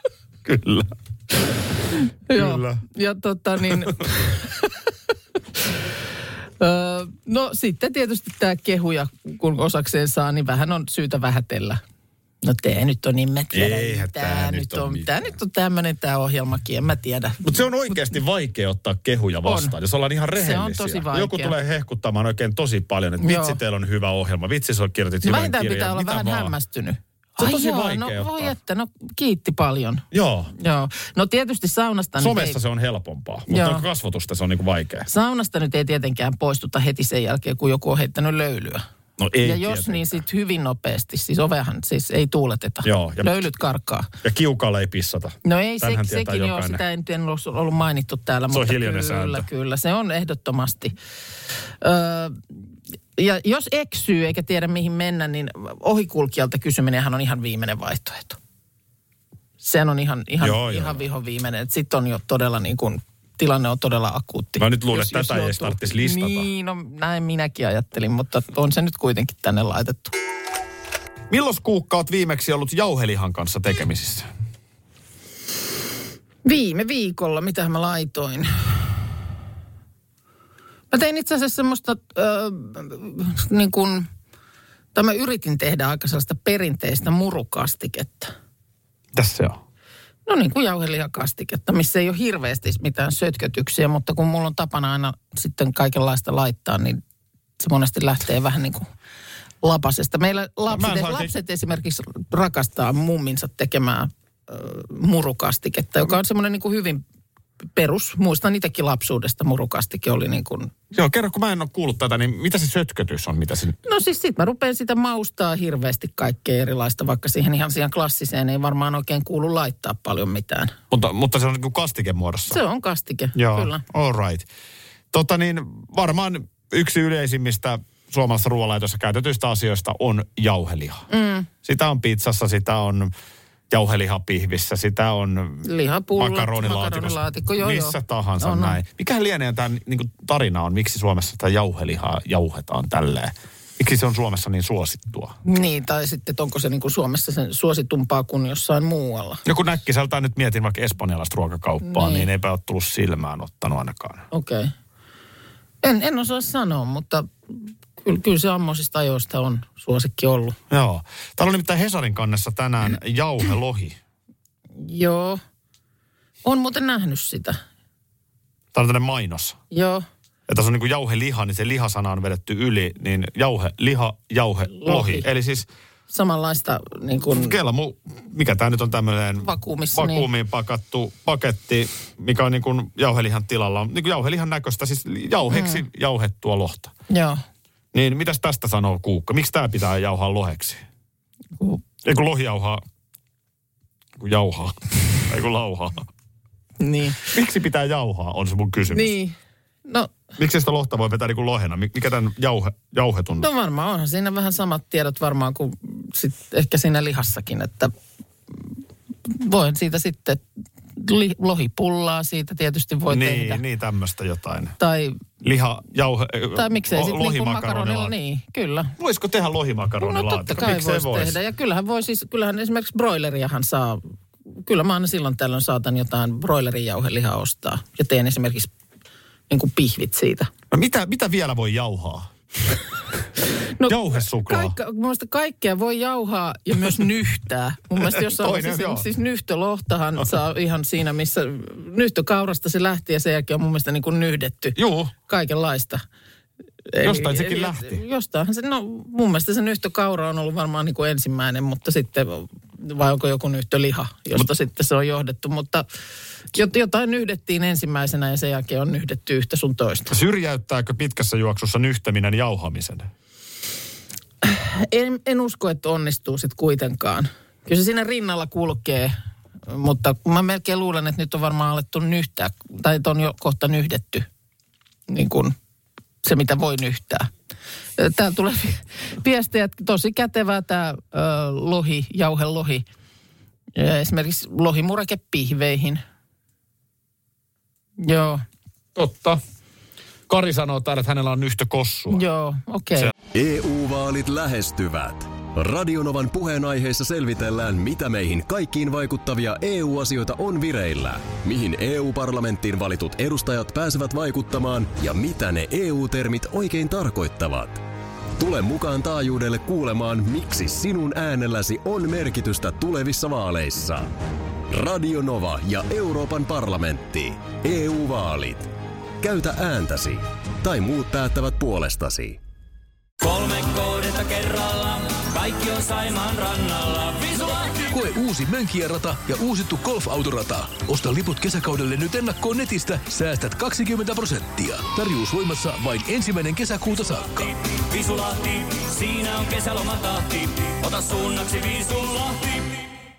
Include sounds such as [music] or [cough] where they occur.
Kyllä. Kyllä. Ja [laughs] tota niin... Öö, no sitten tietysti tämä kehuja, kun osakseen saa, niin vähän on syytä vähätellä. No tää nyt on, niin mä tiedän, Eihän tää, tää nyt nyt on, on tää mitään. nyt on tämmöinen tämä ohjelmakin, en mä tiedä. Mutta se on oikeasti vaikea ottaa kehuja vastaan, On. jos ollaan ihan on rehellisiä. tosi vaikea. Joku tulee hehkuttamaan oikein tosi paljon, että vitsi Joo. teillä on hyvä ohjelma, vitsi sä kirjoitit No hyvän vähintään kirjan, pitää olla mitä vähän vaan. hämmästynyt. Se on Ai tosi joo, vaikea no, voi ottaa. että, no kiitti paljon. Joo, Joo. No tietysti saunasta nyt somessa ei, se on helpompaa, Joo. mutta on kasvotusta se on niinku vaikea. saunasta nyt ei tietenkään poistuta heti sen jälkeen, kun joku on heittänyt löylyä. No ei ja jos tietenkään. niin sitten hyvin nopeasti, siis ovehan siis ei tuuleteta. Joo, ja- Löylyt karkaa. Ja kiukalle ei pissata. No ei, se, Tämänhän tietää sekin joo, jokainen. sitä ei nyt en ollut- ollut mainittu täällä. Se on mutta hiljainen kyllä, sääntö. Kyllä, se on ehdottomasti. Öö, ja jos eksyy eikä tiedä mihin mennä, niin ohikulkijalta kysyminenhän on ihan viimeinen vaihtoehto. Sehän on ihan, ihan, Joo, joo, ihan joo. viho viimeinen. Sitten on jo todella niin kuin, tilanne on todella akuutti. Mä nyt luulen, että tätä ei edes tarvitsisi listata. Niin, no näin minäkin ajattelin, mutta on se nyt kuitenkin tänne laitettu. Milloin Kuukka oot viimeksi ollut jauhelihan kanssa tekemisissä? Viime viikolla, mitä mä laitoin? Mä tein itse asiassa semmoista, ö, niin kuin, tai mä yritin tehdä aika sellaista perinteistä murukastiketta. Tässä se on. No niin kuin jauhelihakastiketta, missä ei ole hirveästi mitään sötkötyksiä, mutta kun mulla on tapana aina sitten kaikenlaista laittaa, niin se monesti lähtee vähän niin kuin lapasesta. Meillä Mä lapset, en saisi- lapset esimerkiksi rakastaa mumminsa tekemää ö, murukastiketta, joka on semmoinen niin kuin hyvin perus. Muistan itsekin lapsuudesta murukastike oli niin kuin Joo, kerro, kun mä en ole kuullut tätä, niin mitä se sötkötys on? Mitä se... No siis sit mä rupean sitä maustaa hirveästi kaikkea erilaista, vaikka siihen ihan siihen klassiseen ei varmaan oikein kuulu laittaa paljon mitään. Mutta, mutta se on niin kastikemuodossa. Se on kastike, Joo, kyllä. all right. Tota niin, varmaan yksi yleisimmistä suomalaisessa ruoanlaitossa käytetyistä asioista on jauheliha. Mm. Sitä on pizzassa, sitä on jauhelihapihvissä, sitä on Lihapullat, makaronilaatikko, makaronilaatikko, joo, missä joo. tahansa On, on. näin. Mikä lienee tämän niin tarina on, miksi Suomessa tätä jauhelihaa jauhetaan tälleen? Miksi se on Suomessa niin suosittua? Niin, tai sitten että onko se niin kuin Suomessa sen suositumpaa kuin jossain muualla. Joku näkkiseltään nyt mietin vaikka espanjalaista ruokakauppaa, Niin. niin, niin eipä ole tullut silmään ottanut ainakaan. Okei. Okay. En, en osaa sanoa, mutta Kyllä, kyllä se ammoisista ajoista on suosikki ollut. Joo. Täällä on nimittäin Hesarin kannessa tänään jauhelohi. Joo. On muuten nähnyt sitä. Täällä on tämmöinen mainos. Joo. Ja tässä on niin kuin jauheliha, niin se lihasana on vedetty yli, niin jauhe, liha, jauhe, lohi. Lohi. Eli siis Samanlaista niin kuin kelmu, mikä tämä nyt on tämmöinen Vakuumissa, niin. vakuumiin pakattu paketti, mikä on niin kuin jauhelihan tilalla, niin kuin jauhelihan näköistä, siis jauheksi mm. jauhettua lohta. Joo. Niin mitäs tästä sanoo Kuukka? Miksi tämä pitää jauhaa loheksi? Ku- Ei kun lohi jauhaa, kun jauhaa, [laughs] ei kun lauhaa. Niin. Miksi pitää jauhaa, on se mun kysymys. Niin. No, Miksi sitä lohta voi vetää niin kuin lohena? Mik- Mikä tämän jauhe, jauhetun? no varmaan onhan siinä vähän samat tiedot varmaan kuin sit ehkä siinä lihassakin, että voin siitä sitten, li, lohipullaa siitä tietysti voi niin, tehdä. niin tämmöistä jotain. Tai, Liha, jauhe, tai miksei lo- sitten niin kuin makaronilla, lohimakaronilaat- niin kyllä. Voisiko tehdä No lohimakaronilaatikolla? totta kai Miksei voisi vois. tehdä. Ja kyllähän voi siis, kyllähän esimerkiksi broileriahan saa, kyllä mä aina silloin tällöin saatan jotain broilerin jauhelihaa ostaa. Ja teen esimerkiksi niin kuin pihvit siitä. No mitä, mitä vielä voi jauhaa? No, Jauhesuklaa. Kaikka, mun mielestä kaikkea voi jauhaa ja [laughs] myös nyhtää. Mun mielestä jos on Toinen, siis, joo. siis nyhtölohtahan saa ihan siinä, missä nyhtökaurasta se lähti ja sen jälkeen on mun mielestä niin kuin nyhdetty Juu, kaikenlaista. Jostain sekin lähti. Jostainhan se, no mun mielestä se nyhtökaura on ollut varmaan niin kuin ensimmäinen, mutta sitten, vai onko joku nyhtöliha, josta sitten se on johdettu. Mutta jot- jotain nyhdettiin ensimmäisenä ja sen jälkeen on nyhdetty yhtä sun toista. syrjäyttääkö pitkässä juoksussa nyhtäminen jauhamisen? En, en usko, että onnistuu sitten kuitenkaan. Kyllä se siinä rinnalla kulkee, mutta mä melkein luulen, että nyt on varmaan alettu nyhtää, tai että on jo kohta nyhdetty, niin kuin se mitä voi nyhtää. Täällä tulee viestejä, että tosi kätevää tämä lohi, jauhelohi. Ö, Esimerkiksi lohimurake pihveihin. Joo, Totta. Kari sanoo täällä, että hänellä on nyhtökossua. joo, okei. Se- Okay. EU-vaalit E lähestyvät. Radionovan puheenaiheessa selvitellään, mitä meihin kaikkiin vaikuttavia EU-asioita on vireillä, mihin EU-parlamenttiin valitut edustajat pääsevät vaikuttamaan ja mitä ne EU-termit oikein tarkoittavat. Tule mukaan taajuudelle kuulemaan, miksi sinun äänelläsi on merkitystä tulevissa vaaleissa. Radio Nova ja Euroopan parlamentti. EU-vaalit. Käytä ääntäsi. Tai muut päättävät puolestasi. Kolme kohdetta kerralla, kaikki on Saimaan rannalla. Visuahti! Koe uusi Mönkijärata ja uusittu golfautorata. Osta liput kesäkaudelle nyt ennakkoon netistä. Säästät 20 prosenttia. Tarjous voimassa vain ensimmäinen kesäkuuta saakka. Visulahti, siinä on kesälomatahti. Ota suunnaksi Visulahti.